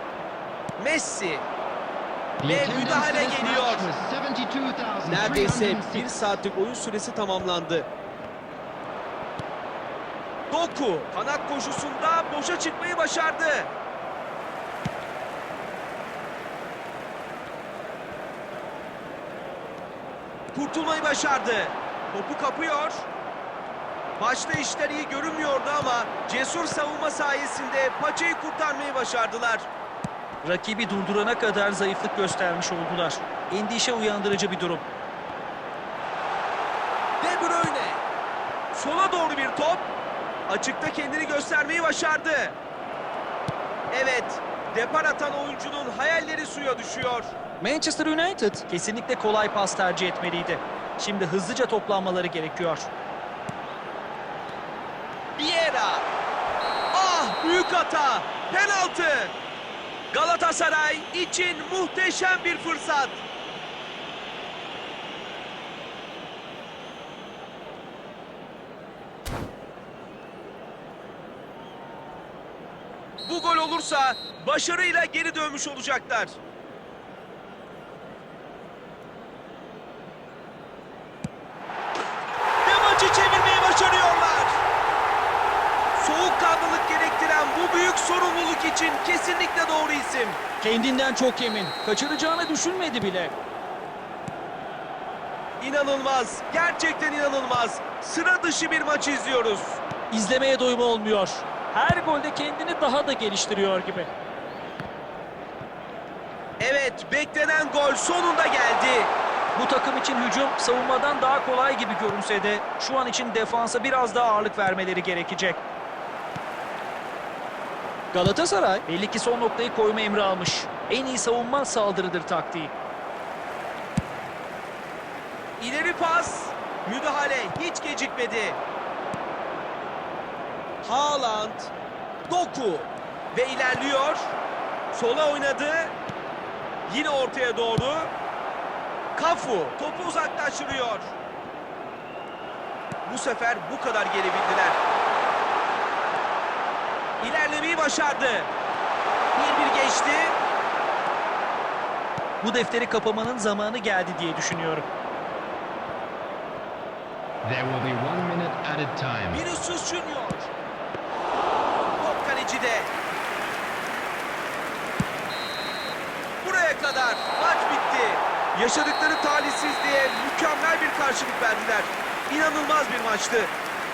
Messi. Ve müdahale geliyor. Neredeyse bir saatlik oyun süresi tamamlandı. Doku kanat koşusunda boşa çıkmayı başardı. Kurtulmayı başardı. Topu kapıyor. Başta işler iyi görünmüyordu ama cesur savunma sayesinde paçayı kurtarmayı başardılar. Rakibi durdurana kadar zayıflık göstermiş oldular. Endişe uyandırıcı bir durum. De Bruyne. Sola doğru bir top. Açıkta kendini göstermeyi başardı. Evet, depar atan oyuncunun hayalleri suya düşüyor. Manchester United kesinlikle kolay pas tercih etmeliydi. Şimdi hızlıca toplanmaları gerekiyor. Vieira. Ah büyük hata. Penaltı. Galatasaray için muhteşem bir fırsat. Bu gol olursa başarıyla geri dönmüş olacaklar. Ve maçı çevirmeyi başarıyorlar. Soğukkanlılık gerektiren bu büyük sorumluluk için kesinlikle doğru isim. Kendinden çok emin. Kaçıracağını düşünmedi bile. İnanılmaz, gerçekten inanılmaz. Sıra dışı bir maç izliyoruz. İzlemeye doyum olmuyor. Her golde kendini daha da geliştiriyor gibi. Evet, beklenen gol sonunda geldi. Bu takım için hücum savunmadan daha kolay gibi görünse de şu an için defansa biraz daha ağırlık vermeleri gerekecek. Galatasaray belli ki son noktayı koyma emri almış. En iyi savunma saldırıdır taktiği. İleri pas, müdahale hiç gecikmedi. Haaland, Doku ve ilerliyor. Sola oynadı. Yine ortaya doğru. Kafu topu uzaklaştırıyor. Bu sefer bu kadar gelebildiler. İlerlemeyi başardı. Bir bir geçti. Bu defteri kapamanın zamanı geldi diye düşünüyorum. There will be one minute added time. Vinicius Junior. Top kalecide. Buraya kadar maç bitti. Yaşadıkları talihsizliğe mükemmel bir karşılık verdiler. İnanılmaz bir maçtı.